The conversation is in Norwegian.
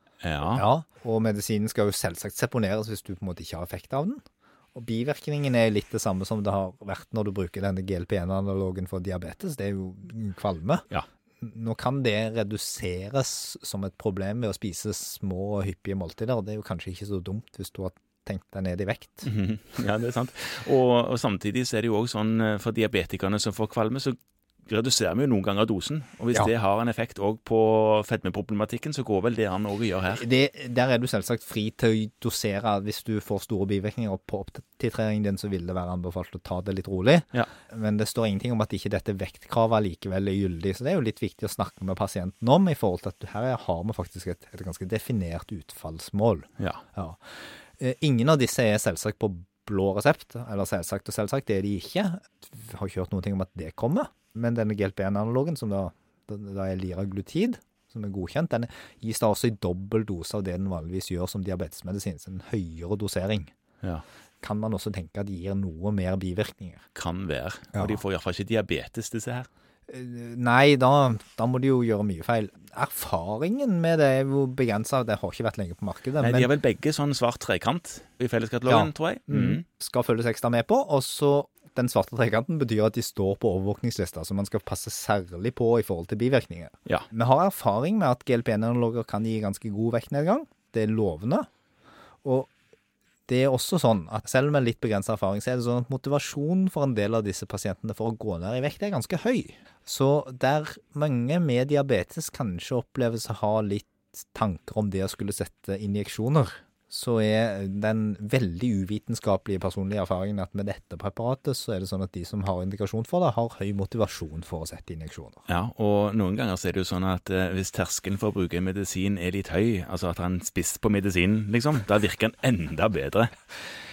ja. Ja, og medisinen skal jo selvsagt seponeres hvis du på en måte ikke har effekt av den. Og bivirkningen er litt det samme som det har vært når du bruker denne GLP-1-analogen for diabetes, det er jo kvalme. Ja. Nå kan det reduseres som et problem ved å spise små og hyppige måltider, og det er jo kanskje ikke så dumt hvis du har tenkt deg ned i vekt. Mhm. Ja, det er sant. Og, og samtidig så er det jo òg sånn eh, for diabetikerne som får kvalme, så reduserer vi jo noen ganger dosen. Og hvis Ja. det har en effekt òg på fedmeproblematikken, så går vel det an òg å gjøre her. Det, der er du selvsagt fri til å dosere hvis du får store bivirkninger. og På opptitreringen din så vil det være anbefalt å ta det litt rolig. Ja. Men det står ingenting om at ikke dette vektkravet likevel er gyldig. Så det er jo litt viktig å snakke med pasienten om, i forhold til at her har vi faktisk et, et ganske definert utfallsmål. Ja. Ja. Eh, Ingen av disse er selvsagt på blå resept, eller selvsagt og selvsagt, det er de ikke. Vi har ikke hørt noen ting om at det kommer. Men denne GLP-1-analogen, som da, den- da er liraglutid, som er godkjent, den gis da også i dobbel dose av det den vanligvis gjør som diabetesmedisin, så en høyere dosering. ja. Kan man også tenke at gir noe mer bivirkninger? Kan være. Ja. Og de får iallfall ikke diabetes, disse her. Eh, Nei, da, da må de jo gjøre mye feil. Erfaringen med det er jo begrensa, det har ikke vært lenge på markedet. Nei, men- De har vel begge sånn svart trekant i felleskatalogen, Ja. tror jeg. Mhm. mm. skal følges ekstra med på. Og så den svarte trekanten betyr at de står på overvåkningslista, så man skal passe særlig på i forhold til bivirkninger. Ja. Vi har erfaring med at GLP-1-analoger kan gi ganske god vektnedgang. Det er lovende. Og det er også sånn at selv med litt begrensa erfaring, så er det sånn at motivasjonen for en del av disse pasientene for å gå ned i vekt er ganske høy. Så der mange med diabetes kanskje oppleves å ha litt tanker om det å skulle sette injeksjoner, så er den veldig uvitenskapelige personlige erfaringen at med dette preparatet, så er det sånn at de som har indikasjon for det, har høy motivasjon for å sette injeksjoner. ja. Og noen ganger så er det jo sånn at eh, hvis terskelen for å bruke en medisin er litt høy, altså at han er spiss på medisinen, liksom, da virker han enda bedre.